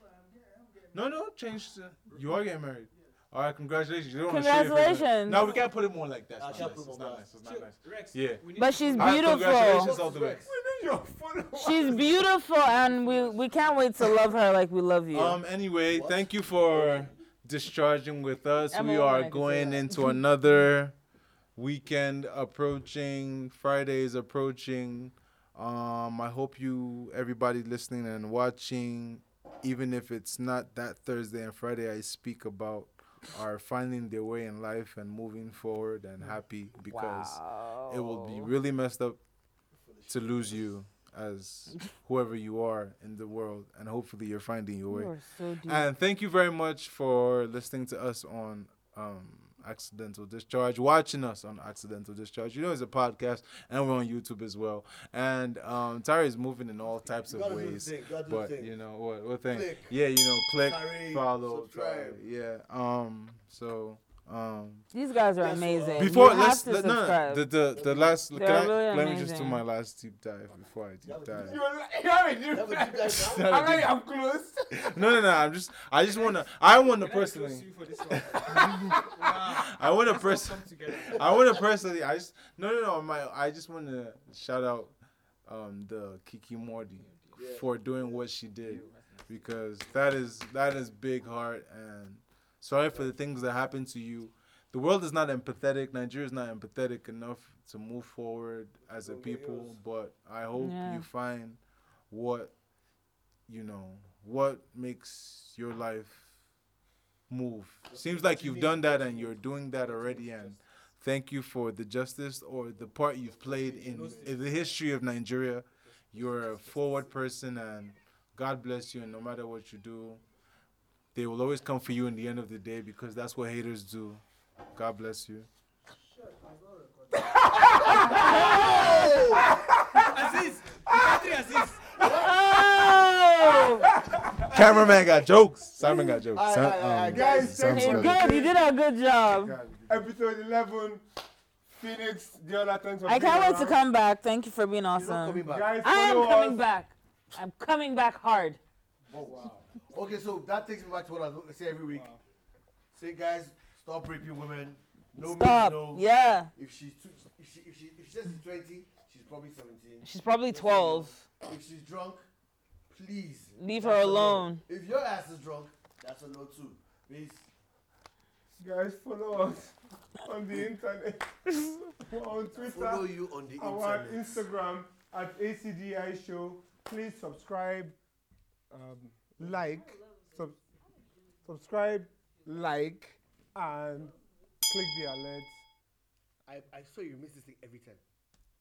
No, no. Change. To, you are getting married. All right. Congratulations. You don't wanna show your face. Congratulations. No, we can't put it more like that. I It's can't not put nice. more It's not like nice. It's Chill, not nice. Rex, Yeah. we need But to- she's All right, Congratulations beautiful. all the We way. need your phone. She's beautiful, and we we can't wait to love her like we love you. Um. Anyway, thank you for discharging with us. Emma we wanted are to say going that. into another weekend approaching. Friday's approaching. Um. I hope you, everybody listening and watching, even if it's not that Thursday and Friday I speak about, are finding their way in life and moving forward and happy because it will be Wow. really messed up to lose you as whoever you are in the world and hopefully you're finding your way You are so deep. Mm. and thank you very much for listening to us on um, Accidental Discharge, watching us on Accidental Discharge. You know, it's a podcast, and we're on YouTube as well. And um, Tari is moving in all types You of gotta do the ways. thing, gotta do the But thing. you know what? What thing? Click. Yeah, you know, click, Tari, follow, subscribe. Tari, Yeah. Um. So. Um. These guys are That's amazing. Before you let's have let, to no, no subscribe. the the the last. They're Can I, really let me just do amazing. my last deep dive before I deep Yeah, dive. You are like, you have a new Have a deep dive now. I'm like, I'm close. No, no, no. I'm just. I just wanna. I wanna Can I roast personally. you for this one? Wow. I Let's wanna all personally. come together. I want to personally. I just no no no. My I just want to shout out um the Kiki Morty for doing what she did because that is that is big heart and sorry for the things that happened to you. The world is not empathetic. Nigeria is not empathetic enough to move forward as a people. But I hope Yeah. you find what you know what makes your life move. Seems like you've done that and you're doing that already. And thank you for the justice or the part you've played in, in the history of Nigeria. You're a forward person, and God bless you. And no matter what you do, they will always come for you in the end of the day because that's what haters do. God bless you. Aziz, Patrick Aziz. oh, Cameraman got jokes. Simon got jokes. Aye, Sam- aye, aye, um, guys, Sam's thank you. got jokes. good. You did a good job. Episode 11, Phoenix, Diola, thanks for I being can't wait to around. come back. Thank you for being He's not coming awesome. back. Guys, I am follow coming us. back. I'm coming back hard. Oh, Okay, so that takes me back to what I say every week. Say, guys, stop raping women. No means Stop. no. Yeah. If she's too, if she if she if she says she's twenty, she's probably seventeen. She's probably 12. If she's drunk, please Leave that's her a no. alone. If your ass is drunk, that's a no too. Please. Guys, follow us on the internet. We're on Follow Twitter, you on the our internet. Instagram at ACDI Show. Please subscribe, um, like, sub- subscribe, like, and click the alert. I, I saw you miss this thing every time.